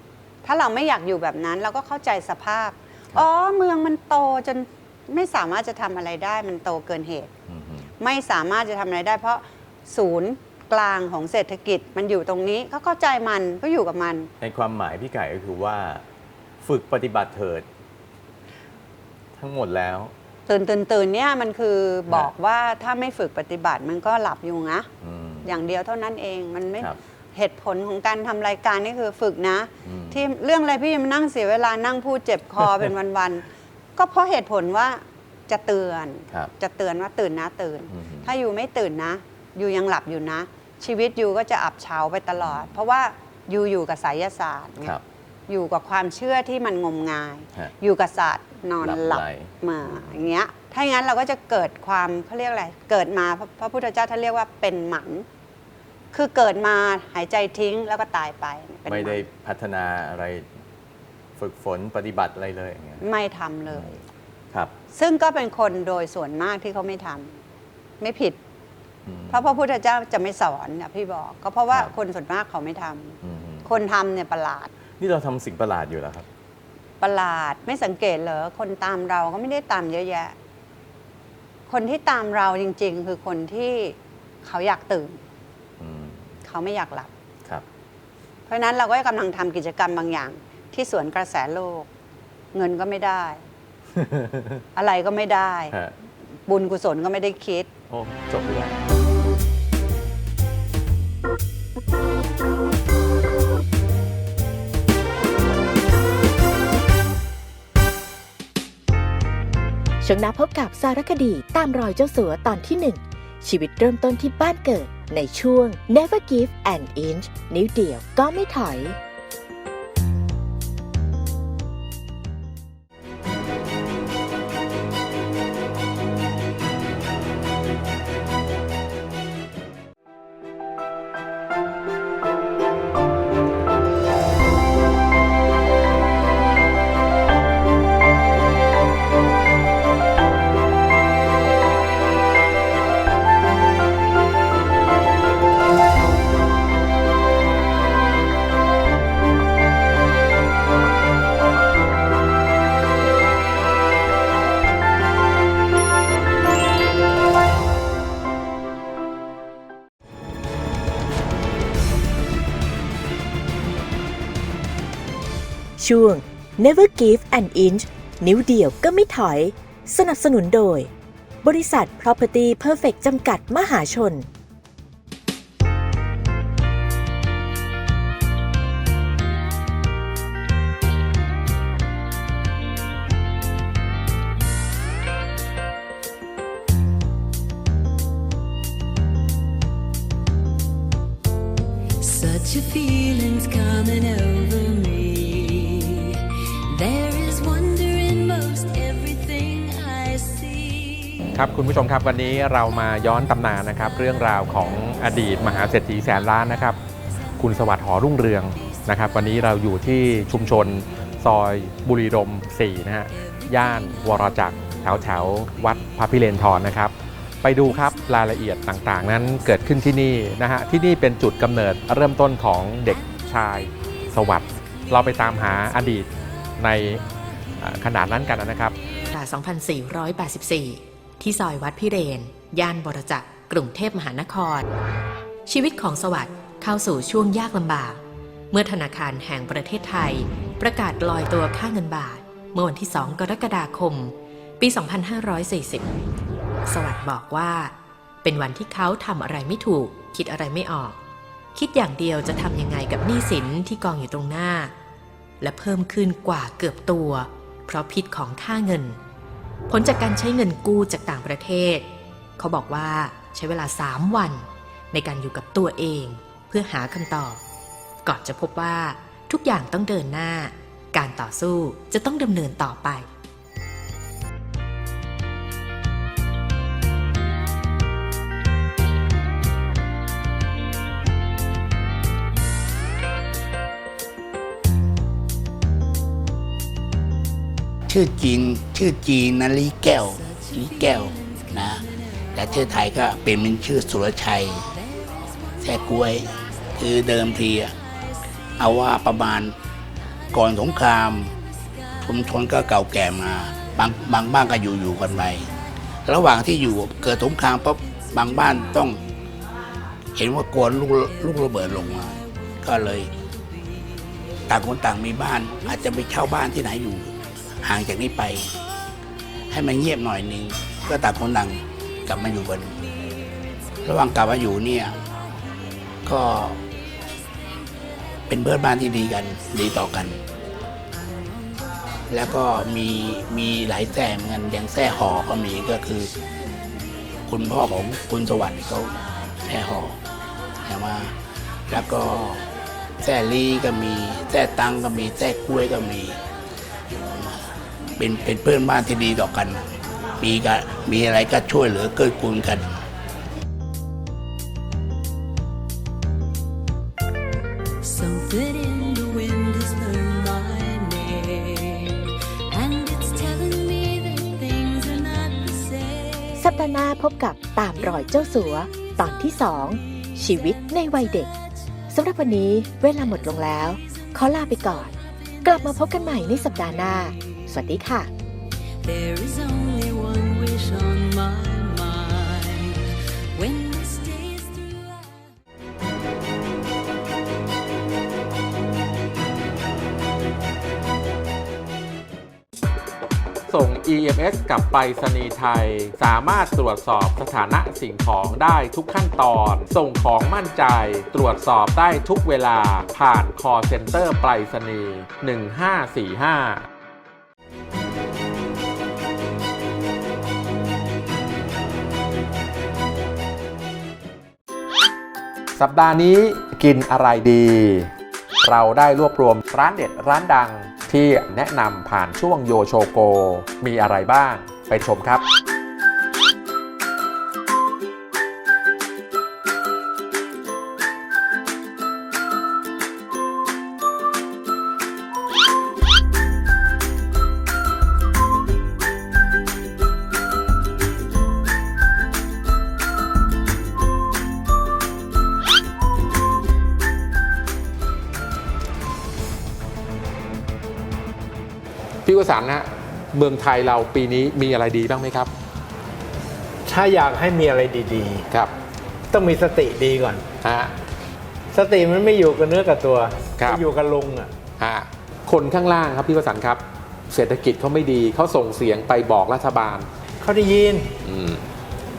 ถ้าเราไม่อยากอยู่แบบนั้นเราก็เข้าใจสภาพอ๋อเมืองมันโตจนไม่สามารถจะทำอะไรได้มันโตเกินเหตุอืม ไม่สามารถจะทำอะไรได้ เพราะศูนย์กลางของเศรษฐกิจมันอยู่ตรงนี้ก็เข้าใจมันก็อยู่กับมัน ในความหมายพี่ไก่ก็คือว่า ฝึกปฏิบัติเถิด ทั้งหมดแล้ว ตื่นตื่นตื่นเนี่ยมันคือบอกว่าถ้าไม่ฝึกปฏิบัติมันก็หลับอยู่นะอืม อย่างเดียวเท่านั้นเองมันไม่ครับเหตุผลของการทำรายการนี่คือฝึกนะ อืม ที่เรื่องอะไรพี่มานั่งเสียเวลานั่งพูดเจ็บคอ เป็นวันๆก็เพราะเหตุผลว่าจะเตือน ครับ จะเตือนว่าตื่นนะตื่น อืม ถ้าอยู่ไม่ตื่นนะ อยู่ยังหลับอยู่นะ ชีวิตอยู่ก็จะอับเฉาไปตลอด เพราะว่าอยู่อยู่กับไสยศาสตร์ไงครับ อยู่กับความเชื่อที่มันงมงาย ฮะอยู่กับศาสตร์นอนหหลัลับบไหล มาอย่างเงี้ยถ้าอย่างนั้นเราก็จะเกิดความเขาเรียกอะไรเกิดมาพระพระพุทธเจ้าท่านเรียกว่าเป็นหมันคือเกิดมาหายใจทิ้งแล้วก็ตายไปเป็นหนไม่ได้พัฒนาอะไรฝึกฝนปฏิบัติอะไรเลยอย่างเงี้ยไม่ทำเลย ครับซึ่งก็เป็นคนโดยส่วนมากที่เขาไม่ทำไม่ผิด อืม เพราะพระพุทธเจ้าจะไม่สอนนะพี่บอก ก็เพราะว่าครับ คนส่วนมากเขาไม่ทำอืม คนทำเนี่ยประหลาด นี่เราทำสิ่งประหลาดอยู่แล้วครับ ประหลาดไม่สังเกตเหรอคนตามเราก็ไม่ได้ตามเยอะแยะ คนที่ตามเราจริง ๆ คือคนที่เขาอยากตื่น อืมเขาไม่อยากหลับ ครับ เพราะฉะนั้นเราก็กำลังทำกิจกรรมบางอย่าง ที่สวนกระแสโลก เงินก็ไม่ได้ อะไรก็ไม่ได้ ฮะบุญกุศลก็ไม่ได้คิด โอ้จบไปแล้ว ช่วงหน้าพบกับสารคดีตามรอยเจ้าสัวตอนที่หนึ่งชีวิตเริ่มต้นที่บ้านเกิดในช่วง Never Give an Inch นิ้วเดียวก็ไม่ถอย ช่วง Never Give an Inch นิ้วเดียวก็ไม่ถอย สนับสนุนโดย บริษัท Property Perfect จำกัดมหาชน ครับคุณผู้ชมครับวันนี้เรามาย้อนตำนานนะครับ เรื่องราวของอดีตมหาเศรษฐีแสนล้านนะครับ คุณสวัสดิ์หอรุ่งเรืองนะครับ วันนี้เราอยู่ที่ชุมชนซอยบุรีรม4นะฮะย่านวรจักรแถวแถววัดพระพิเรนทรนะครับ ไปดูครับรายละเอียดต่างๆ นั้นเกิดขึ้นที่นี่นะฮะที่นี่เป็นจุดกำเนิดเริ่มต้นของเด็กชายสวัสดิ์เราไปตามหาอดีตในขนาดนั้นกันนะครับ 2484 ที่ซอยวัดพิเรน ย่านบรจักรกรุงเทพมหานคร ชีวิตของสวัสด์เข้าสู่ช่วงยากลำบาก เมื่อธนาคารแห่งประเทศไทย ประกาศลอยตัวค่าเงินบาท เมื่อวันที่ 2 กรกฎาคม ปี 2540 สวัสด์บอกว่า เป็นวันที่เขาทำอะไรไม่ถูก คิดอะไรไม่ออก คิดอย่างเดียวจะทำยังไงกับหนี้สินที่กองอยู่ตรงหน้า และเพิ่มขึ้นกว่าเกือบตัว เพราะพิษของค่าเงิน ผลจากการใช้เงินกู้จากต่างประเทศ เขาบอกว่าใช้เวลา 3 วัน ในการอยู่กับตัวเองเพื่อหาคำตอบ ก่อนจะพบว่าทุกอย่างต้องเดินหน้า การต่อสู้จะต้องดำเนินต่อไป ชื่อจีนชื่อจีนนะลีแก้วลีแก้วนะแต่ชื่อไทยก็เป็นเป็นชื่อสุรชัยแท้กล้วย คือเดิมทีเอาว่าประมาณก่อนสงครามชุมชนก็เก่าแก่มา บางบางบ้านก็อยู่อยู่กันไประหว่างที่อยู่เกิดสงครามปั๊บบางบ้านต้อง เห็นว่ากลัวลูกลูกระเบิดลงมา ก็เลย ต่างคนต่างมีบ้าน อาจจะไปเช่าบ้านที่ไหนอยู่ ห่างจากนี้ไป ให้มันเงียบหน่อยหนึงก็ต่างคนต่างกลับมาอยู่กันระหว่างกลับมาอยู่เนี่ยก็เป็นเพื่อนบ้านที่ดีกันดีต่อกัน แล้วก็มีมีหลายแท่เหมือนกันอย่างแท่หอก็มีก็คือ คุณพ่อของคุณสวัสดิ์เขาแท่หอแต่ว่าแล้วก็แท่ลีก็มีแท่ตังก็มีแท่กล้วยก็มี เป็นเป็นเพื่อนบ้านที่ดีต่อกัน มีก็มีอะไรก็ช่วยเหลือเกื้อกูลกันสัปดาห์หน้าพบกับตามรอยเจ้าสัว ตอนที่สองชีวิตในวัยเด็กสำหรับวันนี้เวลาหมดลงแล้ว ขอลาไปก่อน กลับมาพบกันใหม่ในสัปดาห์หน้า สวัสดีค่ะ There is only one wish on my mind. When this day is through, ส่ง EMS กับไปรษณีย์ไทย สามารถตรวจสอบสถานะสิ่งของได้ทุกขั้นตอน ส่งของมั่นใจ ตรวจสอบได้ทุกเวลาผ่าน call center ไปรษณีย์1545 สัปดาห์นี้กินอะไรดี เราได้รวบรวมร้านเด็ดร้านดังที่แนะนำผ่านช่วงโยโชโก มีอะไรบ้าง ไปชมครับ พี่วสันต์นะฮะเมืองไทยเราปีนี้มีอะไรดีบ้างไหมครับ ถ้าอยากให้มีอะไรดีครับๆ ต้องมีสติดีก่อน ฮะ สติมันไม่อยู่กับเนื้อกับตัวครับ มันอยู่กับลุงอะ ฮะคนข้างล่างครับพี่วสันต์ครับ เศรษฐกิจเขาไม่ดีเขาส่งเสียงไปบอกรัฐบาล เขาได้ยิน อืม